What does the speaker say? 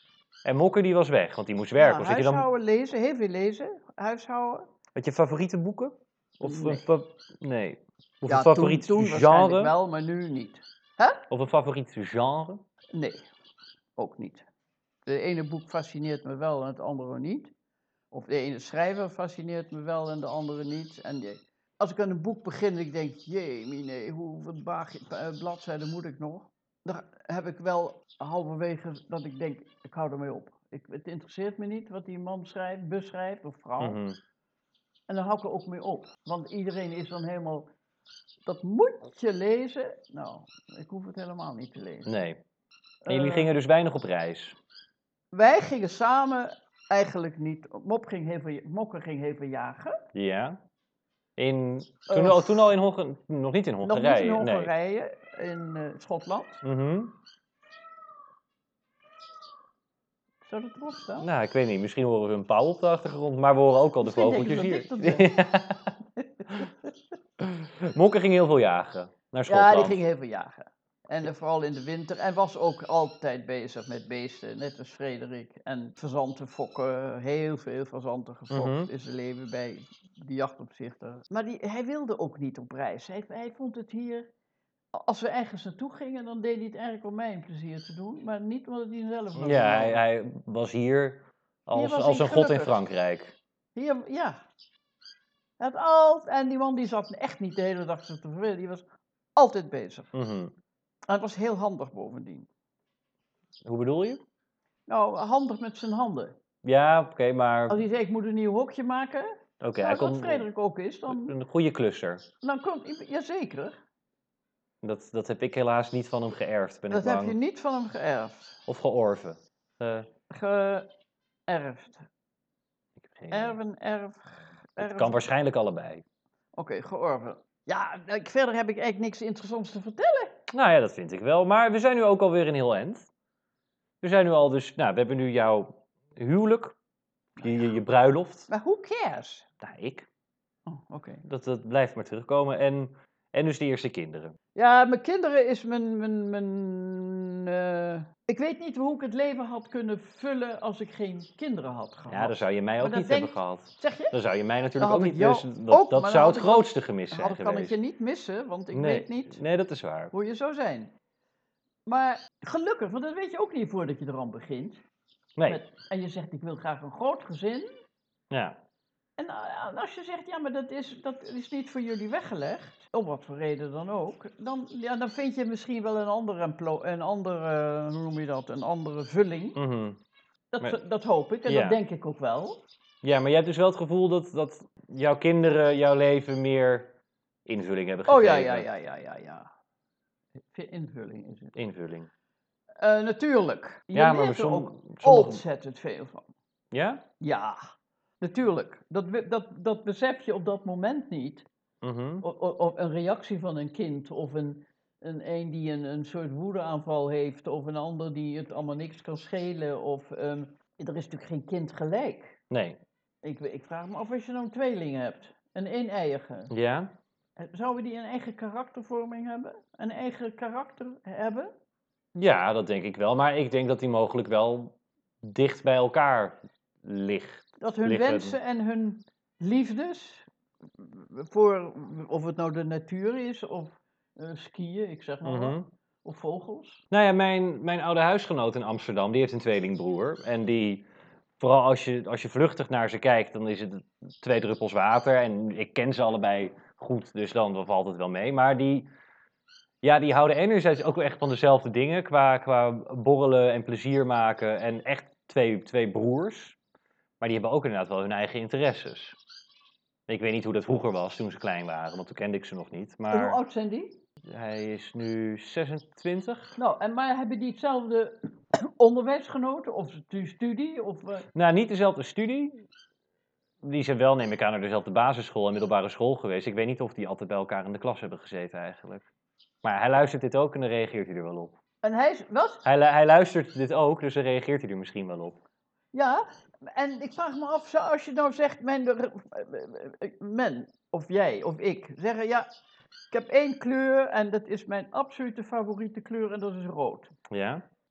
En Mokke die was weg, want die moest werken. Nou, was dat je dan huishouden, lezen, heel veel lezen. Huishouden. had je favoriete boeken? Of Nee. een, fa- nee. Of ja, een favoriet toen, toen genre? waarschijnlijk wel, maar nu niet. Of een favoriet genre? Nee, ook niet. De ene boek fascineert me wel en het andere niet. Of de ene schrijver fascineert me wel en de andere niet. En de- als ik aan een boek begin en ik denk, jee, mine, hoeveel baag- eh, bladzijden moet ik nog? Dan heb ik wel halverwege dat ik denk, ik hou ermee op. Ik, het interesseert me niet wat die man schrijft, beschrijft of vrouw. Mhm. En dan hou ik er ook mee op. Want iedereen is dan helemaal. Dat moet je lezen. Nou, ik hoef het helemaal niet te lezen. Nee. En jullie Eh, gingen dus weinig op reis. Wij gingen samen eigenlijk niet. Mop ging heel veel, Mokke ging heel veel jagen. Ja. In, toen, Eh, al, toen al in Hongarije? Nog niet in Nog niet Hongarije. in Nee. Hongarije, in eh, Schotland. Mhm. Zou dat erop staan? Nou, ik weet niet. Misschien horen we een pauw op de achtergrond, maar we horen ook al de Misschien vogeltjes denken ze hier. dat Mokke ging heel veel jagen naar Schotland. Ja, die ging heel veel jagen. En eh, vooral in de winter. En was ook altijd bezig met beesten, net als Frederik. En fazanten fokken, heel veel fazanten gefokt Mhm. in zijn leven bij de jachtopzichter. Maar die, hij wilde ook niet op reis. Hij, hij vond het hier... Als we ergens naartoe gingen, dan deed hij het eigenlijk om mij een plezier te doen. Maar niet omdat hij zelf nog Ja, hij, hij was hier als, was als hij een god in gelukkig. Frankrijk. Hier, ja. Hij had al, en die man die zat echt niet de hele dag te vervelen. Die was altijd bezig. Mhm. En het was heel handig bovendien. Hoe bedoel je? Nou, handig met zijn handen. Ja, oké, maar Als oké, hij zei, ik moet een nieuw hokje maken, hij nou, wat kon Frederik ook is, dan, een goede klusser. dan komt... Jazeker, Dat, dat heb ik helaas niet van hem geërfd, ben dat ik heb bang. je niet van hem geërfd. Of georven. Eh, ik Geërfd. heb geen idee. Erven, erf... het erf- kan waarschijnlijk allebei. Oké, georven. Ja, nou, ik- verder heb ik eigenlijk niks interessants te vertellen. Nou ja, dat vind ik wel. Maar we zijn nu ook alweer in heel end. We zijn nu al dus, nou, we hebben nu jouw huwelijk, je, je, je bruiloft. Maar who cares? Nou, ik. Oh, oké. Dat, dat blijft maar terugkomen. En, en dus de eerste kinderen. Ja, mijn kinderen is mijn. mijn, mijn eh, ik weet niet hoe ik het leven had kunnen vullen als ik geen kinderen had gehad. Ja, dan zou je mij ook Oh, Maar dat niet hebben denk- gehad. Zeg je? Dan zou je mij natuurlijk had ook ik niet jou missen. ook, Dat, maar dat dan zou had het ik ook- grootste gemis zijn Dan kan ik geweest. je niet missen, want ik nee, weet niet Nee, dat is waar. hoe je zou zijn. Maar gelukkig, want dat weet je ook niet voordat je eraan begint. Nee, Met- en je zegt, ik wil graag een groot gezin. ja. En eh, als je zegt, ja, maar dat is, dat is niet voor jullie weggelegd, om wat voor reden dan ook, dan, ja, dan vind je misschien wel een andere, emplo- een andere, hoe noem je dat, een andere vulling. mhm. Dat, Maar- dat hoop ik en Ja. dat denk ik ook wel. Ja, maar je hebt dus wel het gevoel dat, dat jouw kinderen jouw leven meer invulling hebben Oh gegeven. ja, ja, ja, ja, ja, ja. Veel invulling is het. Invulling. Eh, natuurlijk. Je ja, leert maar er som- ook sommige- ontzettend veel van. Ja? Ja, natuurlijk. Dat, we- dat, dat besef je op dat moment niet. Mhm. O- o- of een reactie van een kind of een, een, een die een, een soort woedeaanval heeft of een ander die het allemaal niks kan schelen. Of, ehm, er is natuurlijk geen kind gelijk. Nee. Ik, ik vraag me af als je nou tweelingen hebt. Een eeneiige. Ja? Zouden die een eigen karaktervorming hebben? Een eigen karakter hebben? Ja, dat denk ik wel. Maar ik denk dat die mogelijk wel dicht bij elkaar ligt. Dat hun Liggen. wensen en hun liefdes voor, of het nou de natuur is of eh, skiën, ik zeg maar, wat, Mhm. of vogels. Nou ja, mijn, mijn oude huisgenoot in Amsterdam, die heeft een tweelingbroer. En die, vooral als je, als je vluchtig naar ze kijkt, dan is het twee druppels water. En ik ken ze allebei goed, dus dan valt het wel mee. Maar die, ja, die houden enerzijds ook wel echt van dezelfde dingen. Qua, qua borrelen en plezier maken. En echt twee, twee broers. Maar die hebben ook inderdaad wel hun eigen interesses. Ik weet niet hoe dat vroeger was toen ze klein waren, want toen kende ik ze nog niet. En hoe Maar oud zijn die? hij is nu 26. Nou, en maar hebben die hetzelfde onderwijsgenoten of de studie? Of, eh, Nou, niet dezelfde studie. Die zijn wel, neem ik aan, naar dezelfde basisschool en middelbare school geweest. Ik weet niet of die altijd bij elkaar in de klas hebben gezeten eigenlijk. Maar hij luistert dit ook en dan reageert hij er wel op. En hij is, wat? Hij, lu- hij luistert dit ook, dus dan reageert hij er misschien wel op. Ja, en ik vraag me af, zou- als je nou zegt, men, de- eh, men of jij of ik, zeggen ja, ik heb één kleur en dat is mijn absolute favoriete kleur en dat is rood. Ja?